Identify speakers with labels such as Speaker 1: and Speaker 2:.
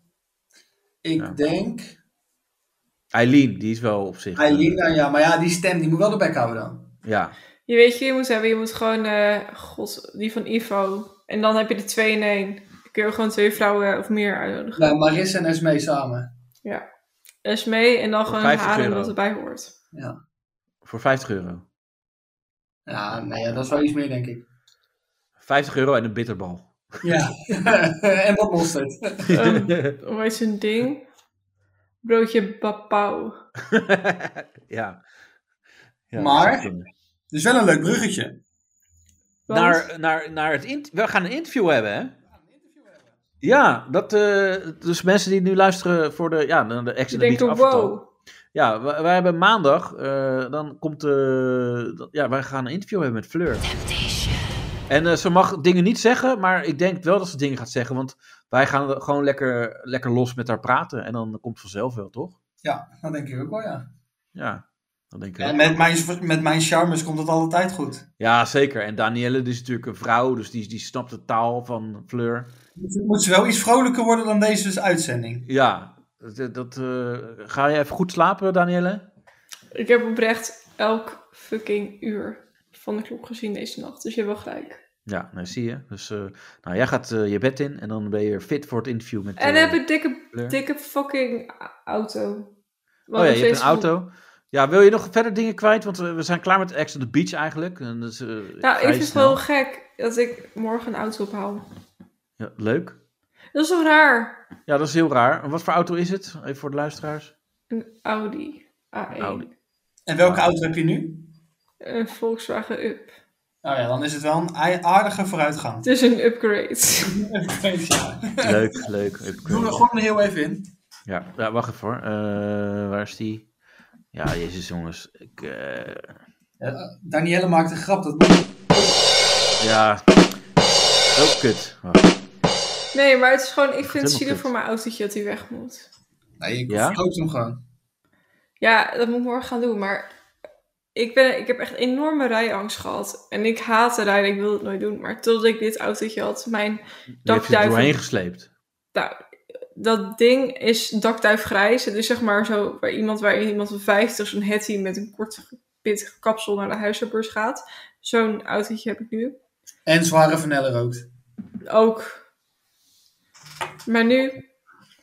Speaker 1: Ik denk
Speaker 2: Eileen, die is wel op zich. eh,
Speaker 1: Eileen dan, ja. Maar ja, die stem, die moet wel de bek houden dan.
Speaker 2: ja.
Speaker 3: Je weet je, je moet hebben. Je moet gewoon, eh, god, die van Ivo. En dan heb je de twee in één. Dan kun je gewoon twee vrouwen eh, of meer uitnodigen.
Speaker 1: Ja, Maris en Esmee samen.
Speaker 3: Ja. Esmee en dan gewoon
Speaker 2: 50
Speaker 3: Harem
Speaker 2: euro.
Speaker 3: wat erbij hoort.
Speaker 1: Ja.
Speaker 2: Voor 50 euro.
Speaker 1: Ja, nou ja, dat is wel iets meer, denk ik.
Speaker 2: 50 euro en een bitterbal.
Speaker 1: Ja. en wat mosterd.
Speaker 3: Ehm, hoe heet zo'n ding? Broodje bapau.
Speaker 2: ja. ja
Speaker 1: Maar-
Speaker 2: dat zou kunnen.
Speaker 1: Dus wel een leuk bruggetje.
Speaker 3: Want-
Speaker 2: Naar, naar, naar het int- We gaan een interview hebben, hè? Ja, dat, eh, dus mensen die nu luisteren voor de, ja, de de Ex
Speaker 3: Je
Speaker 2: on the
Speaker 3: denkt,
Speaker 2: Beach
Speaker 3: oh,
Speaker 2: aftal.
Speaker 3: wow.
Speaker 2: Ja, wij, wij hebben maandag, eh, dan komt, eh, dat- ja, wij gaan een interview hebben met Fleur. En eh, ze mag dingen niet zeggen, maar ik denk wel dat ze dingen gaat zeggen, want wij gaan gewoon lekker, lekker los met haar praten en dan komt vanzelf wel, toch?
Speaker 1: Ja, dat denk ik ook wel, ja.
Speaker 2: Ja, dat denk ik wel.
Speaker 1: En met mijn, met mijn charmes komt het altijd goed.
Speaker 2: Ja, zeker. En Danielle die is natuurlijk een vrouw, dus die, die snapt de taal van Fleur.
Speaker 1: Moet ze wel iets vrolijker worden dan deze dus uitzending.
Speaker 2: Ja, dat, dat, eh, ga je even goed slapen, Danielle?
Speaker 3: Ik heb oprecht elk fucking uur van de klok gezien deze nacht. Dus je hebt wel gelijk.
Speaker 2: Ja, nou zie je. Dus eh, nou, jij gaat eh, je bed in en dan ben je weer fit voor het interview met
Speaker 3: En
Speaker 2: eh,
Speaker 3: heb een dikke,
Speaker 2: kleur.
Speaker 3: dikke fucking a- auto. Wat
Speaker 2: Oh ja,
Speaker 3: nog
Speaker 2: je hebt
Speaker 3: steeds
Speaker 2: een
Speaker 3: goed-
Speaker 2: auto. Ja, wil je nog verder dingen kwijt? Want eh, we we zijn klaar met Ex on the Beach eigenlijk. En dat is, eh,
Speaker 3: Nou,
Speaker 2: vrij
Speaker 3: ik vind het
Speaker 2: snel.
Speaker 3: wel gek dat ik morgen een auto ophaal.
Speaker 2: Ja, leuk.
Speaker 3: Dat is toch raar?
Speaker 2: Ja, dat is heel raar. En wat voor auto is het? Even voor de luisteraars.
Speaker 3: Een Audi A1.
Speaker 2: Audi.
Speaker 1: En welke auto heb je nu?
Speaker 3: Een Volkswagen Up.
Speaker 1: Nou ja, dan is het wel een ai- aardige vooruitgang.
Speaker 3: Het is een upgrade.
Speaker 2: Leuk, leuk.
Speaker 1: Doe
Speaker 2: Upgrade.
Speaker 1: er gewoon heel even in.
Speaker 2: Ja, ja, wacht even hoor. Eh, waar is die? Ja, jezus jongens. Ik, eh,
Speaker 1: Ja, Danielle maakt een grap, dat moet
Speaker 2: ja. Ook kut. Wacht.
Speaker 3: Nee, maar het is gewoon, ik vind het
Speaker 2: helemaal
Speaker 3: zielig
Speaker 2: kut.
Speaker 3: voor mijn autootje dat hij weg moet.
Speaker 1: Nee, ik
Speaker 2: Ja?
Speaker 1: verkoop hem gewoon.
Speaker 3: Ja, dat moet ik morgen gaan doen, maar ik, ben, ik heb echt enorme rijangst gehad. En ik haat rijden, ik wil het nooit doen. Maar totdat ik dit autootje had, mijn
Speaker 2: Die heeft je er
Speaker 3: dakduif...
Speaker 2: doorheen gesleept.
Speaker 3: Nou, dat ding is dakduifgrijs. Het is zeg maar zo waar iemand, waar iemand van 50 zo'n hetty met een kort pittig kapsel naar de huisarts gaat. Zo'n autootje heb ik nu.
Speaker 1: En zware vanellen rookt.
Speaker 3: Ook. Maar nu